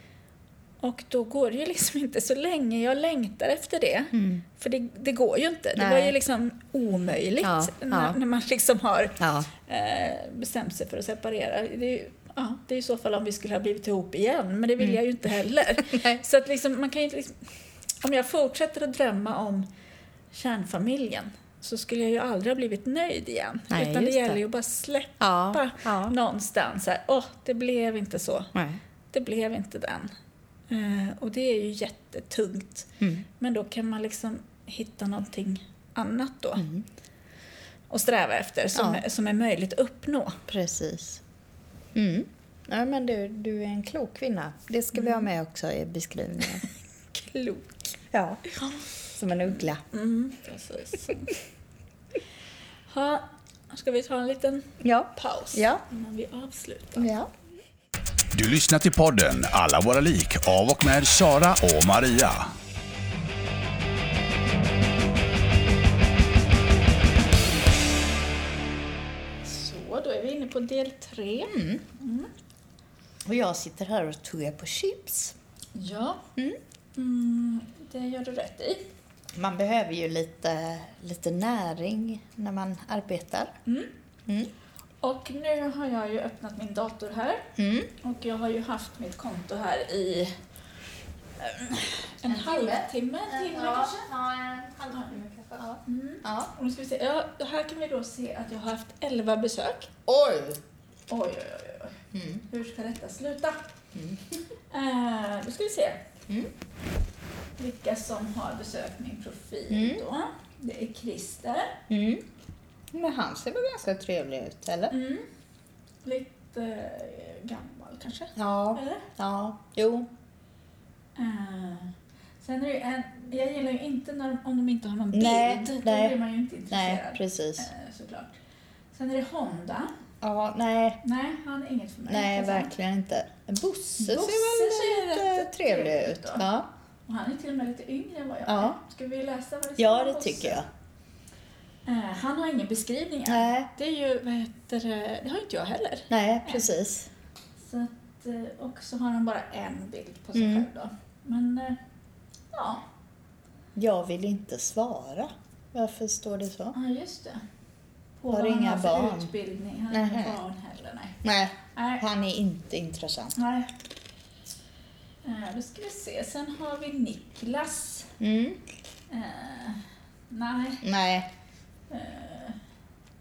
Och då går det ju liksom inte så länge jag längtar efter det. Mm. För det, det går ju inte. Det Nej. var ju liksom omöjligt Ja, när, ja. när man liksom har Ja. eh, bestämt sig för att separera. Det är, ju, ja, det är i så fall om vi skulle ha blivit ihop igen, men det vill jag ju inte heller. Mm. Så att liksom, man kan ju liksom, om jag fortsätter att drömma om kärnfamiljen så skulle jag ju aldrig ha blivit nöjd igen. Nej, Utan det gäller det. ju att bara släppa någonstans. Åh, det blev inte så. Nej. Det blev inte den. Eh, och det är ju jättetungt. Mm. Men då kan man liksom hitta någonting annat då. Mm. Och sträva efter som, Ja. är, som är möjligt att uppnå. Precis. Mm. Ja, men du, du är en klok kvinna. Det ska vi ha med också i beskrivningen. Klok. Ja. Som en uggla. Mm, precis. ha, ska vi ta en liten Ja. paus Ja. innan vi avslutar? Ja. Du lyssnar till podden Alla våra lik av och med Sara och Maria. Så, då är vi inne på del tre. Mm. Mm. Och jag sitter här och tuggar på chips. Ja, mm. mm. det gör du rätt i. Man behöver ju lite, lite näring när man arbetar. Mm. Mm. Mm. Och nu har jag ju öppnat min dator här. Mm. Och jag har ju haft mitt konto här i eh, en, halvtimme, en timme kanske. Ja, en halvtimme kanske. Ja. Mm. ja. Och nu ska vi se. Ja, här kan vi då se att jag har haft 11 besök. Oj! Oj, oj, oj. oj. Mm. Hur ska detta sluta? Eh, då ska vi se. Mm. Vilka som har besökt min profil Mm. då. Det är Christer. Men han ser väl ganska trevlig ut, eller? Mm. Lite eh, gammal kanske? Ja. Eller? Ja. Jo. Eh, sen är det en, jag gillar ju inte när, om de inte har någon bild. Nej, Då nej. blir man ju inte Nej, intresserad. precis. Eh, såklart. Sen är det Honda. Ja, nej. Nej, han är inget för mig. Nej, verkligen inte. Bosse, ser väl lite trevlig ut. då. Ja. Och han är till och med lite yngre än vad jag Ja. är. Ska vi läsa vad det står ja, det tycker jag. Eh, han har ingen beskrivning än. Nej. Det är ju, vad heter det, det har inte jag heller. Nej, precis. Så att, eh, och så har han bara en bild på sig Mm. själv då. Men, eh, ja. Jag vill inte svara. Varför står det så? Ja, just det. På Har vad han inga har för barn. utbildning. Han har inga barn heller, nej. Nej, Nej. han är inte intressant. nej. Då ska vi se. Sen har vi Niklas. Mm. Eh, nej. Nej. Eh,